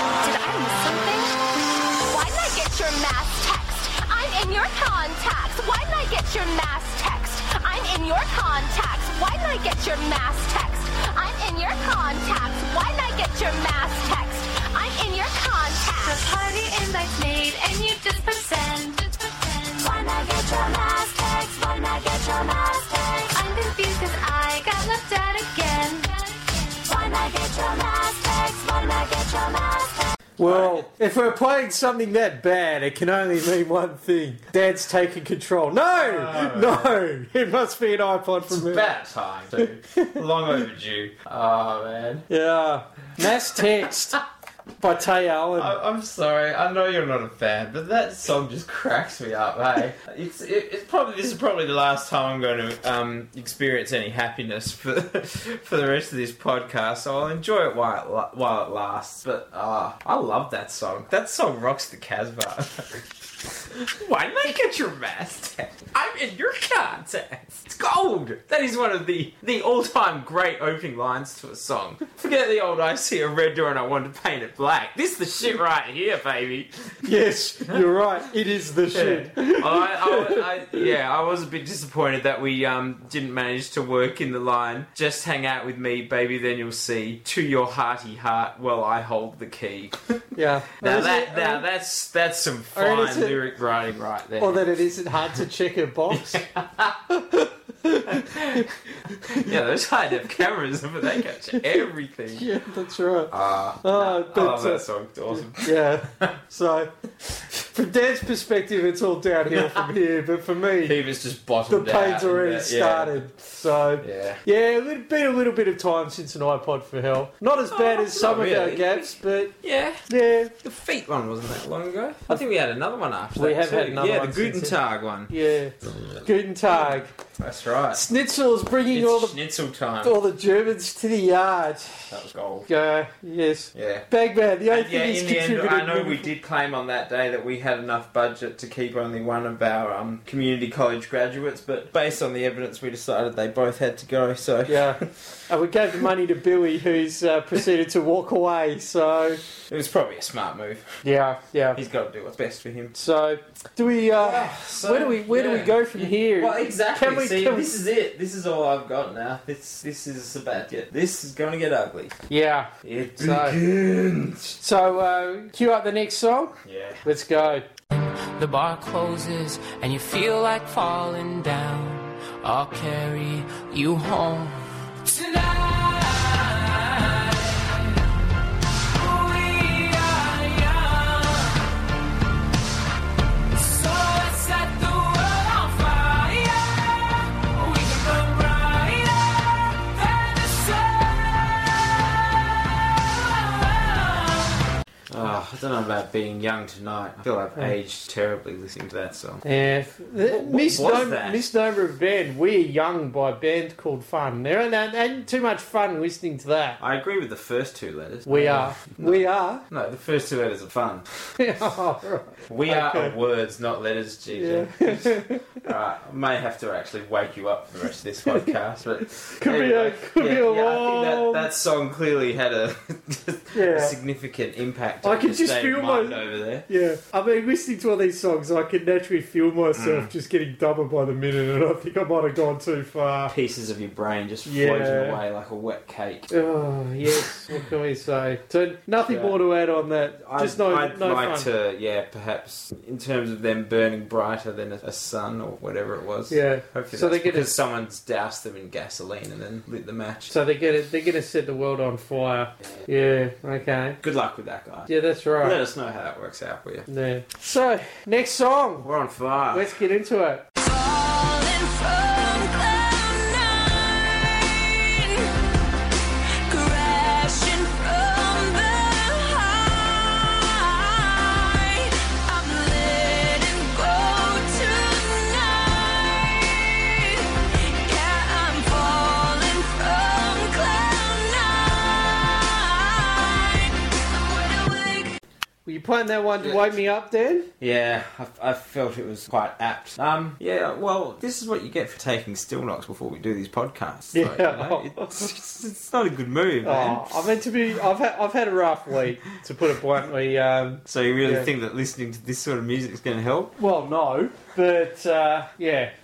Did I miss something? Why did I get your mass text? I'm in your contacts. Why did I get your mass text? I'm in your contacts. Why did I get your mass text? I'm in your contacts. Why did I get your mass text? I'm in your The contacts. party invite's made, and you just pretend. Why did I get your mass text? Why did I get your mass text? I'm confused 'cause I got left out again. Why did I get your mass text? Why did I get your mass text? Well, if we're playing something that bad, it can only mean one thing. Dad's taking control. No! no! It must be an iPod from him. About time, too. Long overdue. Oh, man. Yeah. Mass Text by Tay Allen. I, I'm sorry. I know you're not a fan, but that song just cracks me up. Hey, it's it, it's probably this is probably the last time I'm going to um, experience any happiness for for the rest of this podcast. So I'll enjoy it while it, la- while it lasts. But ah, I love that song. That song rocks the Casbah. Why did I get your mask? I'm in your contacts. It's gold. That is one of the the all time great opening lines to a song. Forget the old I see a red door and I want to paint it black. This is the shit right here, baby. yes, you're right. It is the Yeah. shit. I, I, I, yeah, I was a bit disappointed that we um, didn't manage to work in the line. Just hang out with me, baby, then you'll see. To your hearty heart, well, I hold the key. Yeah. Now Or is that it- uh, now that's that's some Or is fine it- lyric writing right there. Or that it isn't hard to check a box. Yeah, those high def cameras, but they catch everything. yeah, that's right. Ah, Oh, I but, love uh, that song. It's awesome. Yeah. So, from Dad's perspective, it's all downhill from here. But for me, Peeves just the bottomed out. pain's and already that- yeah. started. So. Yeah. Yeah, it's been a little bit of time since an iPod for hell. Not as bad as some not of our Oh, really. gaps, but Yeah. yeah, The feet one wasn't that long ago. I think we had another one after We that. have too. had another Yeah, one the since Guten Tag one. yeah. Guten Tag. That's right. Schnitzel's bringing all It's uh, the schnitzel time. all the Germans to the yard. That was gold. Yeah, yes. Yeah. Bagman, the only And yeah, thing he's in the end, contributed. I know we did claim on that day that we had enough budget to keep only one of our um, community college graduates, but based on the evidence, we decided they both had to go. So Yeah, and we gave the money to Billy, who's uh, proceeded to walk away. So it was probably a smart move. yeah, yeah. He's got to do what's best for him. So do we? Uh, so, where do we? Where do yeah. we go from here? Well, exactly. Can we- See, can we- this is it. This is all I've got now. This this is about it. This is going to get ugly. Yeah. It So- begins. So uh, cue up the next song. Yeah. Let's go. The bar closes and you feel like falling down. I'll carry you home. Tonight, we are young. So let's set the world on fire. We can burn brighter than the sun. Oh, I don't know about being young tonight. I feel Hmm. I've aged terribly listening to that song. Yeah, the what was misnomer, that? misnomer of band. We're young by a band called Fun. There ain't, there ain't too much fun listening to that. I agree with the first two letters. We are, we are. No, the first two letters are fun. Oh, right. We are Okay. are words, not letters, Yeah. GJ. Alright, I may have to actually wake you up for the rest of this podcast, but. Could be a- could be a I think long- that, that song clearly had a, Yeah. a significant impact. I on can the just state of feel mind my- over there. yeah. I mean, listening to all these songs, I can naturally feel myself just getting dumber by the minute, and I think I might have gone too far. Pieces of your brain just Yeah. floating away like a wet cake. Oh yes, what can we say? So nothing Yeah. more to add on that. Just I'd, no, I'd no like fun. to, yeah, perhaps in terms of them burning brighter than a, a sun or whatever it was. Yeah. Hopefully So so they that's get because someone's doused them in gasoline and then lit the match. So they're gonna they're gonna set the world on fire. Yeah. Okay. Good luck with that, guy. Yeah, that's right. Let us know how that works out for you. Yeah. So, next song. We're on fire. Let's get into it. Falling from the nine, crashing from the high. I'm letting go tonight. Yeah, I'm falling from cloud nine. I'm wide awake. Will you playing that one to wake me up, Dan? Yeah, I, I felt it was quite apt. Um, yeah, well, this is what you get for taking still knocks before we do these podcasts. Like, you know, Yeah. it's, it's, it's not a good move, man. Oh, I meant to be. I've had, I've had a rough week, to put it bluntly. Um, So you really Yeah. think that listening to this sort of music is going to help? well, no, but uh, yeah.